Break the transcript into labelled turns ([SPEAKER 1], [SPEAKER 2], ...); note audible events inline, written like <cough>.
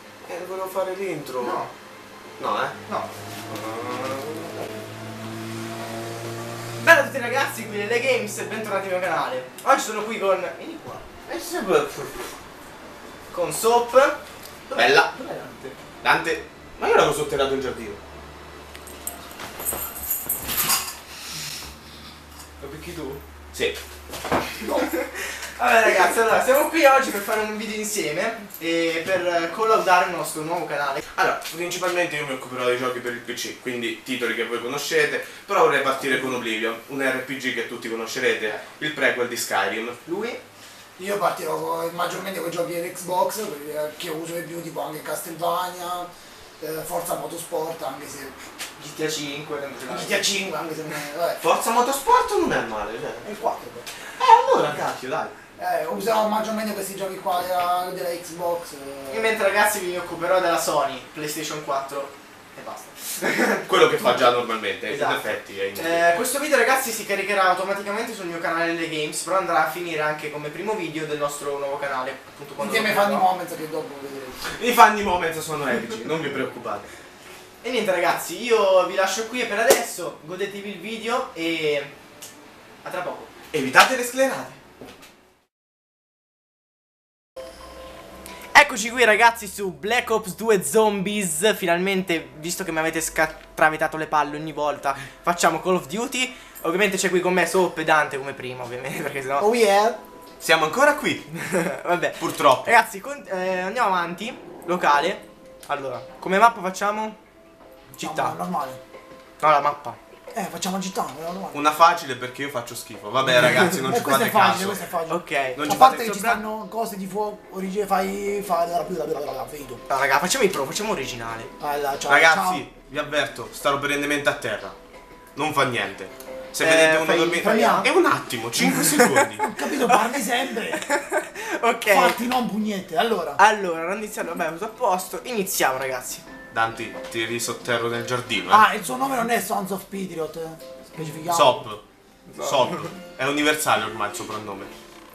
[SPEAKER 1] Eh, volevo fare l'intro.
[SPEAKER 2] No,
[SPEAKER 1] No, eh?
[SPEAKER 2] no. Bella a tutti ragazzi, qui Lele Games e bentornati nel mio canale. Oggi sono qui con... Vieni qua.
[SPEAKER 1] Eh.
[SPEAKER 2] Con Soap.
[SPEAKER 1] Bella.
[SPEAKER 2] Dov'è Dante?
[SPEAKER 1] Dante, ma io l'avevo sotterrato in giardino.
[SPEAKER 2] Picchi tu?
[SPEAKER 1] Sì.
[SPEAKER 2] Vabbè ragazzi, allora siamo qui oggi per fare un video insieme e per collaudare il nostro nuovo canale.
[SPEAKER 1] Allora, principalmente io mi occuperò dei giochi per il PC, quindi titoli che voi conoscete, però vorrei partire con Oblivion, un RPG che tutti conoscerete, il prequel di Skyrim.
[SPEAKER 2] Lui?
[SPEAKER 3] Io partirò con- maggiormente con i giochi dell'Xbox, quelli eh, che uso di più, tipo anche Castlevania, eh, Forza Motorsport, anche se
[SPEAKER 2] GTA 5,
[SPEAKER 3] GTA 5, anche se. Vabbè,
[SPEAKER 1] Forza Motorsport non è male, cioè.
[SPEAKER 3] è il 4. poi.
[SPEAKER 1] Eh, allora, cacchio, dai.
[SPEAKER 3] Eh, userò maggiormente questi giochi qua della, della Xbox. eh.
[SPEAKER 2] Io mentre ragazzi vi occuperò della Sony, PlayStation 4 e basta. <laughs>
[SPEAKER 1] Quello che fa già normalmente,
[SPEAKER 2] Esatto.
[SPEAKER 1] in effetti è inutile.
[SPEAKER 2] Eh, questo video ragazzi si caricherà automaticamente sul mio canale Le Games, però andrà a finire anche come primo video del nostro nuovo canale, appunto quando
[SPEAKER 3] Insieme ai Funny
[SPEAKER 2] farò.
[SPEAKER 3] Moments che dopo vedrete.
[SPEAKER 1] I funny moments sono epici, non vi preoccupate.
[SPEAKER 2] E niente ragazzi, io vi lascio qui per adesso, godetevi il video e a tra poco.
[SPEAKER 1] Evitate le sclerate.
[SPEAKER 2] Eccoci qui ragazzi su Black Ops 2 Zombies, finalmente, visto che mi avete scatravetato le palle ogni volta, facciamo Call of Duty. Ovviamente c'è qui con me Soap e Dante come prima, ovviamente, <laughs> perché sennò...
[SPEAKER 3] Oh yeah!
[SPEAKER 1] Siamo ancora qui, <laughs>
[SPEAKER 2] Vabbè.
[SPEAKER 1] purtroppo.
[SPEAKER 2] Ragazzi, eh, andiamo avanti. Locale. Allora, come mappa facciamo?
[SPEAKER 3] No,
[SPEAKER 2] Città.
[SPEAKER 3] normale.
[SPEAKER 2] No, la mappa.
[SPEAKER 3] Eh, facciamo città, normale.
[SPEAKER 1] Una facile perché io faccio schifo. Vabbè ragazzi, non <laughs>
[SPEAKER 3] eh,
[SPEAKER 1] ci fate
[SPEAKER 3] facile,
[SPEAKER 1] caso.
[SPEAKER 3] questo è facile.
[SPEAKER 2] Ok.
[SPEAKER 1] Non
[SPEAKER 3] A
[SPEAKER 1] ci
[SPEAKER 3] parte che ci
[SPEAKER 2] sopra-
[SPEAKER 3] stanno cose di fuoco, origine, fai. fai la più la vedo.
[SPEAKER 2] No, raga, facciamo i pro, facciamo originale.
[SPEAKER 3] Allora, ciao,
[SPEAKER 1] Ragazzi, vi avverto, starò perennemente a terra. Non fa niente. Se
[SPEAKER 2] Eh,
[SPEAKER 1] vedete uno dormire...
[SPEAKER 3] fermiamo.
[SPEAKER 1] È un attimo, 5 <laughs> secondi.
[SPEAKER 3] ciao. Ho capito, parli sempre. <laughs>
[SPEAKER 2] Ok.
[SPEAKER 3] Fatti non pugnette. Allora.
[SPEAKER 2] Allora, non iniziamo. Vabbè, tutto a posto. Iniziamo, ragazzi.
[SPEAKER 1] Danti, ti risotterro nel giardino, eh.
[SPEAKER 3] Ah, il suo nome non è Sons of Patriot. eh. Specifichiamo.
[SPEAKER 1] Sop. Sop. È universale ormai il soprannome.